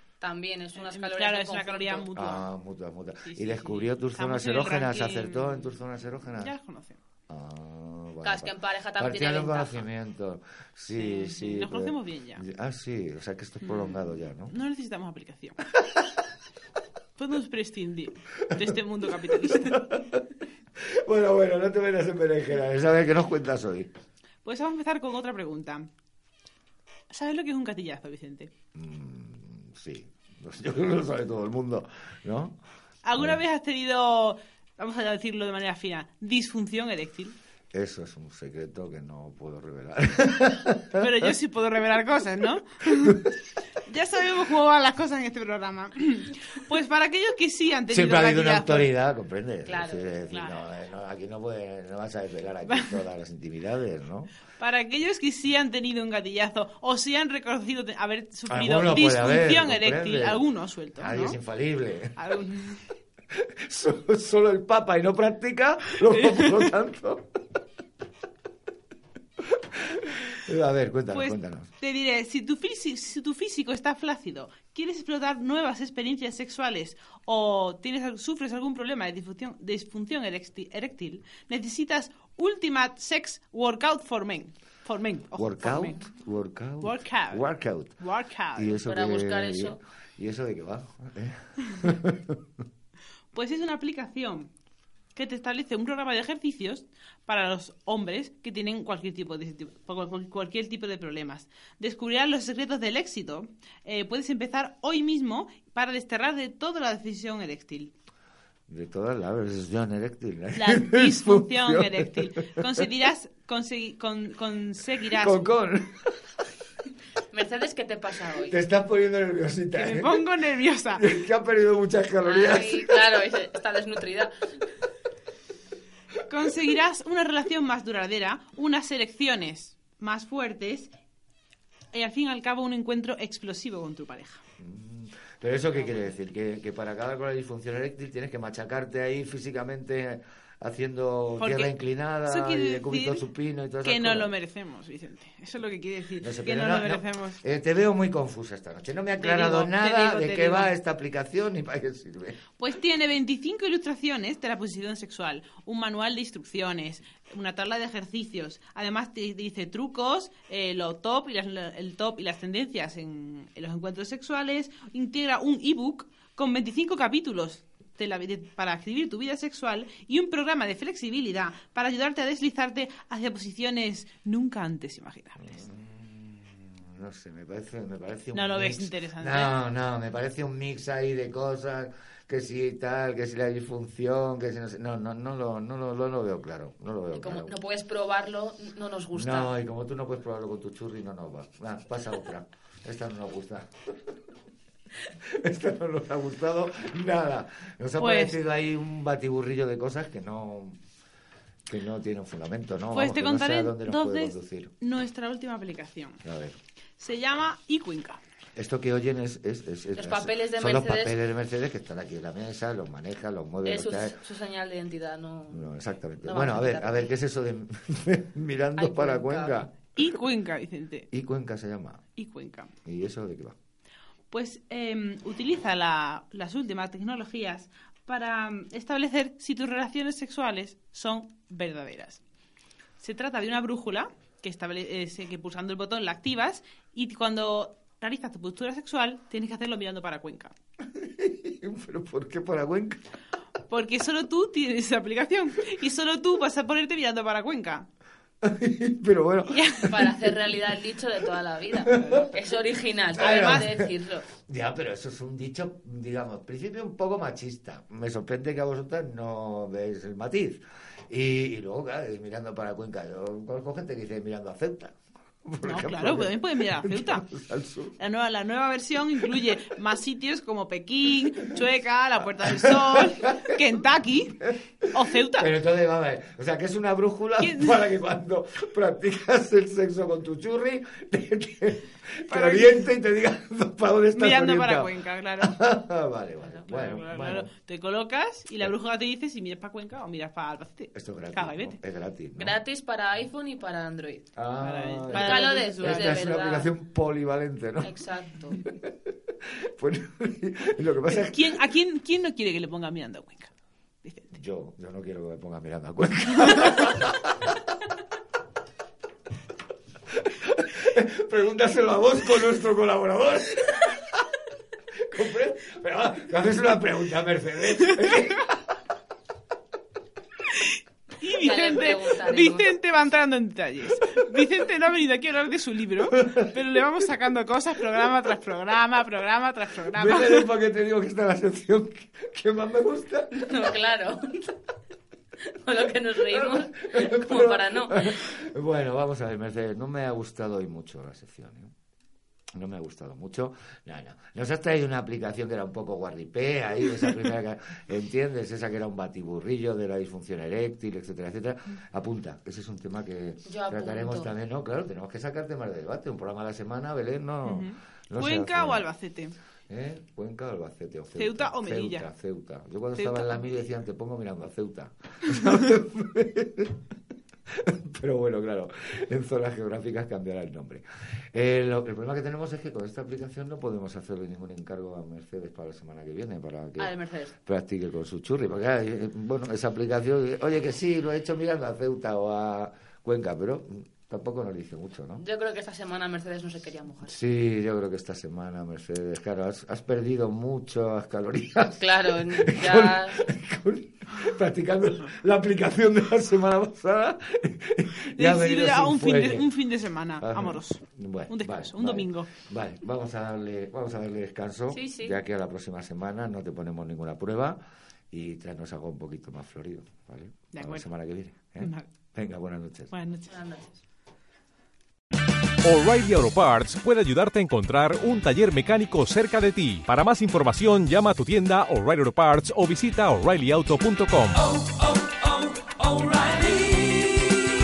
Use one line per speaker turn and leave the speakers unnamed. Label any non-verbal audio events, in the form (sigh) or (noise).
También es unas
Eh,
calorías.
claro,
en
es una caloría
conjunto.
mutua.
Ah, mutua, mutua.
Sí,
y
sí,
descubrió
sí.
tus
Estamos
zonas
en el
erógenas,
ranking-
acertó en tus zonas erógenas.
Ya las conocemos.
Ah, bueno,
Claro, es
pa-
que en pareja también
partía
tiene
de un
ventaja.
conocimiento. Sí, sí.
Sí, sí, nos conocemos bien ya.
Ah, sí, o sea que esto es prolongado ya,
(laughs)
¿no?
No necesitamos aplicación. (laughs) Podemos prescindir de este mundo capitalista.
Bueno, bueno, no te verás en berenjenas. A ver, ¿qué nos cuentas hoy?
Pues vamos a empezar con otra pregunta. ¿Sabes lo que es un catillazo, Vicente?
Sí, (laughs) yo creo que lo sabe todo el mundo, ¿no?
¿Alguna vez has tenido, vamos a decirlo de manera fina, disfunción
(laughs)
eréctil?
Eso es un secreto que no puedo
(laughs)
revelar.
Pero yo sí puedo revelar cosas, ¿no? (laughs) ya sabemos cómo van las cosas en este programa. (clears throat) pues para aquellos que sí han tenido
Siempre ha habido una
catillazo-
autoridad, ¿comprendes?
Claro,
Es decir,
claro.
no, eh, no, aquí no, puede, no vas a desvelar
(laughs)
aquí todas las intimidades, ¿no?
Para aquellos que sí han tenido un gatillazo o sí han reconocido te- haber sufrido
Alguno puede haber,
disfunción
¿comprendes?
eréctil, algunos sueltos,
Nadie
¿no?
es infalible.
Algún- (laughs)
solo, solo el Papa y no practica, lo por lo
(laughs)
tanto. A ver, cuéntanos,
Pues
cuéntanos.
te diré, si tu, físico, si tu físico está flácido, quieres explotar nuevas experiencias sexuales o tienes, al- sufres algún problema de disfunción, disfunción erecti- eréctil, necesitas Ultimate Sex Workout for Men. For men ojo, for men.
Workout, workout,
Workout.
workout.
Workout.
¿Y eso
Para
de-
buscar eso.
¿Y eso de qué va? ¿Eh?
Pues es una aplicación que te establece un programa de ejercicios para los hombres que tienen cualquier tipo de cual- cualquier tipo de problemas. Descubrirás los secretos del éxito. Eh, puedes empezar hoy mismo para desterrar de toda la decisión eréctil.
De todas las disfunción eréctil. ¿eh? (laughs)
La disfunción eréctil. Conseguirás, consegui- con- conseguirás.
Con, con.
Mercedes, ¿qué te pasa hoy?
Te estás poniendo nerviosita.
Que me
¿eh?
pongo
(laughs)
nerviosa.
Que has perdido muchas calorías.
Ay, claro, es- está desnutrida.
Conseguirás una relación más duradera, unas elecciones más fuertes y al fin y al cabo un encuentro explosivo con tu pareja.
Pero eso qué quiere decir? Que, que para acabar con la disfunción eréctil tienes que machacarte ahí físicamente haciendo
Porque
tierra inclinada
eso quiere
y de cúbito
decir
supino y todas
Que
esas
no
cosas.
lo merecemos, Vicente. Eso es lo que quiere decir.
No sé,
que
pero
no,
no,
lo
no.
merecemos.
Eh, te veo muy confusa esta noche. No me ha
Te digo,
aclarado
te
nada
digo,
de
te
qué
digo.
va esta aplicación y para qué sirve.
Pues tiene 25 ilustraciones de la posición sexual, un manual de instrucciones, una tabla de ejercicios. Además te dice trucos, eh, lo top y las, el top y las tendencias en, en los encuentros sexuales. Integra un ebook con 25 capítulos de la- de- para escribir tu vida sexual y un programa de flexibilidad para ayudarte a deslizarte hacia posiciones nunca antes imaginables.
Mm, No sé, me parece, me parece un
No lo
mix.
ves interesante.
No, no, me parece un mix ahí de cosas, que si tal, que si la disfunción, que si no sé. No, no, no lo, no lo, no lo veo claro. No lo veo
Y como
claro.
no puedes probarlo, no nos gusta.
No, y como tú no puedes probarlo con tu churri, no nos va. Va, pasa otra. Esta no nos gusta. (laughs) Esta no nos ha gustado nada. Nos ha
Pues-
parecido ahí un batiburrillo de cosas que no que no tienen fundamento, ¿no?
Pues
Vamos,
te
que no sé a
contaré
dónde nos puede
entonces
conducir.
nuestra última aplicación.
A ver.
Se llama iCuenca.
Esto que oyen es, es- es- es-
Los papeles de
son los
Mercedes.
papeles de Mercedes que están aquí en la mesa, los maneja, los mueve, los
es su,
trae.
su señal de identidad, no.
No, exactamente.
No
bueno, a
vamos a
ver,
quitar.
a ver, ¿qué es eso de (laughs) mirando
Ay,
para
Cuenca.
Cuenca?
iCuenca, Vicente.
Y Cuenca se llama.
iCuenca.
¿Y eso de qué va?
Pues eh, utiliza la- las últimas tecnologías para mm, establecer si tus relaciones sexuales son verdaderas. Se trata de una brújula que, estable- eh, se- que pulsando el botón la activas y cuando realizas tu postura sexual tienes que hacerlo mirando para Cuenca.
(laughs) ¿Pero por qué para Cuenca?
Porque solo tú tienes esa aplicación y solo tú vas a ponerte mirando para Cuenca.
Pero bueno,
Para hacer realidad el dicho de toda la vida. Es original,
Además-
además de decirlo.
ya, pero eso es un dicho, digamos, principio un poco machista. Me sorprende que a vosotras no veis el matiz. Y, y luego, claro, y mirando para Cuenca. Yo conozco gente que dice mirando a Ceuta. (laughs) por
No,
ejemplo,
claro,
que-
también pueden mirar a Ceuta.
(laughs) al sur.
La nueva, la nueva versión incluye más sitios como Pekín, Chueca, la Puerta del Sol, Kentucky o Ceuta.
Pero entonces, vamos a ver, o sea, que es una brújula
¿Quién-
(laughs) para que cuando practicas el sexo con tu churri, te, te- te
Para que-
oriente y te diga (laughs) para dónde estás
Mirando para
orientado.
Cuenca,
(laughs)
claro.
vale, vale.
Claro,
Bueno,
claro,
bueno.
claro. Te colocas y la brújula te dice si miras para Cuenca o miras para Albacete.
Esto es gratis.
Caga y
¿no?
vete.
Es gratis. ¿no?
Gratis para iPhone y para Android.
Ah,
Para-
Para lo de,
Esta
de
Esta es una
verdad.
aplicación polivalente, ¿no?
Exacto.
(laughs) Pues, lo que pasa es que
¿Quién, ¿A quién, quién no quiere que le ponga mirando a Cuenca? Dice,
yo, yo no quiero que me pongas mirando a (laughs) Cuenca. Pregúntaselo a vos con nuestro colaborador. ¿Comprendes? Pero ah, que haces una pregunta, Mercedes.
Y
Ya le
Vicente,
¿eh?
preguntaremos.
Vicente va entrando en detalles. Vicente no ha venido aquí a hablar de su libro, pero le vamos sacando cosas programa tras programa, programa tras programa.
Vete para que te digo que esta es la sección que- que más me gusta.
No, claro. (laughs) Con lo que nos reímos, (laughs) como para no.
Bueno, vamos a ver, Mercedes, no me ha gustado hoy mucho la sección, ¿eh? No me ha gustado mucho. No, no. Nos has traído una aplicación que era un poco guarripea ahí, esa primera que-
(laughs)
¿Entiendes? Esa que era un batiburrillo de la disfunción eréctil, etcétera, etcétera. Apunta, ese es un tema que
Yo apunto.
trataremos también, ¿no? Claro, tenemos que sacar temas de debate. Un programa a la semana, Belén, no. no se
Cuenca
hace.
o Albacete.
¿Eh? Cuenca o Albacete o Ceuta.
Ceuta o Melilla.
Ceuta, Ceuta. Yo cuando
Ceuta
estaba en la
o
mil decían, te pongo mirando a
(laughs)
Ceuta. Pero bueno, claro, en zonas geográficas cambiará el nombre. Eh, lo- el problema que tenemos es que con esta aplicación no podemos hacerle ningún encargo a Mercedes para la semana que viene, para que
A ver, Mercedes.
practique con su churri. Porque, ah, eh, bueno, esa aplicación, eh, oye, que sí, lo he hecho mirando a Ceuta o a Cuenca, pero mm, tampoco nos dice mucho, ¿no?
Yo creo que esta semana Mercedes no se quería mojar.
Sí, yo creo que esta semana, Mercedes, claro, has, has perdido muchas
(laughs)
calorías
Claro, ya.
con- (laughs) practicando la aplicación de la semana pasada.
Le
ha venido
sirve a
sin
un fin, de,
fuelle.
un fin de semana
Ajá.
amoroso.
Bueno,
un descanso,
vale,
un
vale.
domingo.
Vale, vamos a darle, vamos a darle descanso,
Sí, sí.
ya que a la próxima semana no te ponemos ninguna prueba y traernos algo un poquito más florido, ¿vale? Para la
acuerdo.
semana que viene. ¿eh?
Vale.
Venga, buenas noches.
Buenas noches.
Buenas noches.
O'Reilly Auto Parts puede ayudarte a encontrar un taller mecánico cerca de ti. Para más información, llama a tu tienda O'Reilly Auto Parts o visita oreillyauto.com.
oh,